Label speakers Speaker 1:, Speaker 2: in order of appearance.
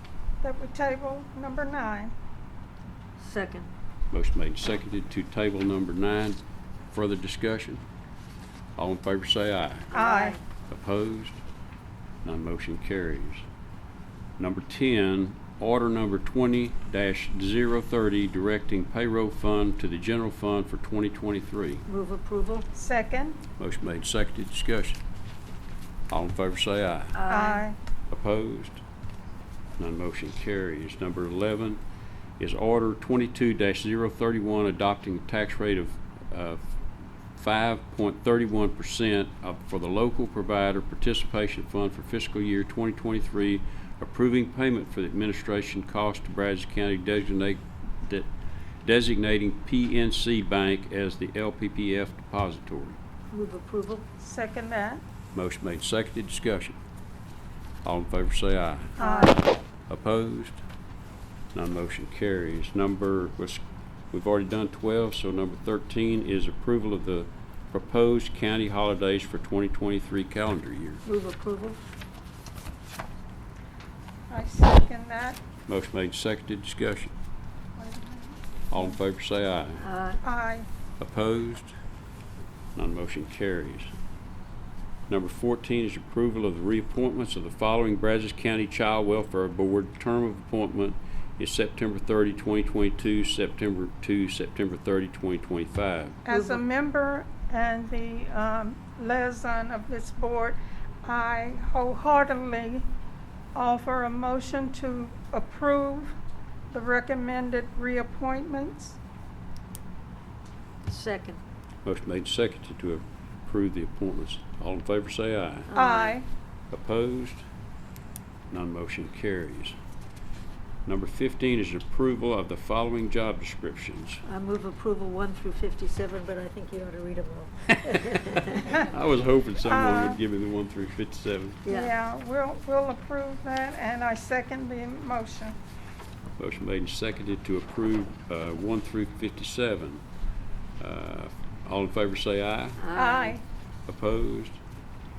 Speaker 1: that we table number nine.
Speaker 2: Second.
Speaker 3: Motion made and seconded to table number nine. Further discussion? All in favor say aye.
Speaker 1: Aye.
Speaker 3: Opposed? None motion carries. Number 10, order number 20-030, directing payroll fund to the general fund for 2023.
Speaker 2: Move approval?
Speaker 1: Second.
Speaker 3: Motion made, seconded, discussion. All in favor say aye. Opposed? None motion carries. Number 11 is Order 22-031, adopting a tax rate of uh, 5.31% of- for the Local Provider Participation Fund for fiscal year 2023, approving payment for the administration cost to Brazos County designate- de- designating PNC Bank as the LPPF depository.
Speaker 2: Move approval?
Speaker 1: Second that.
Speaker 3: Motion made, seconded, discussion. All in favor say aye.
Speaker 1: Aye.
Speaker 3: Opposed? None motion carries. Number, was- we've already done 12, so number 13 is approval of the proposed county holidays for 2023 calendar year.
Speaker 2: Move approval?
Speaker 1: I second that.
Speaker 3: Motion made, seconded, discussion. All in favor say aye.
Speaker 2: Aye.
Speaker 1: Aye.
Speaker 3: Opposed? None motion carries. Number 14 is approval of the reappointments of the following Brazos County Child Welfare Board. Term of appointment is September 30, 2022, September 2, September 30, 2025.
Speaker 1: As a
Speaker 2: Move a-
Speaker 1: member and the um, liaison of this board, I wholeheartedly offer a motion to approve the recommended reappointments.
Speaker 2: Second.
Speaker 3: Motion made and seconded to approve the appointments. All in favor say aye.
Speaker 1: Aye.
Speaker 3: Opposed? None motion carries. Number 15 is approval of the following job descriptions.
Speaker 2: I move approval one through fifty-seven, but I think you ought to read them all.
Speaker 3: I was hoping someone
Speaker 1: Uh,
Speaker 3: would give me the one through fifty-seven.
Speaker 2: Yeah.
Speaker 1: Yeah, we'll, we'll approve that, and I second the motion.
Speaker 3: Motion made and seconded to approve, uh, one through fifty-seven. Uh, all in favor say aye.
Speaker 1: Aye.
Speaker 3: Opposed?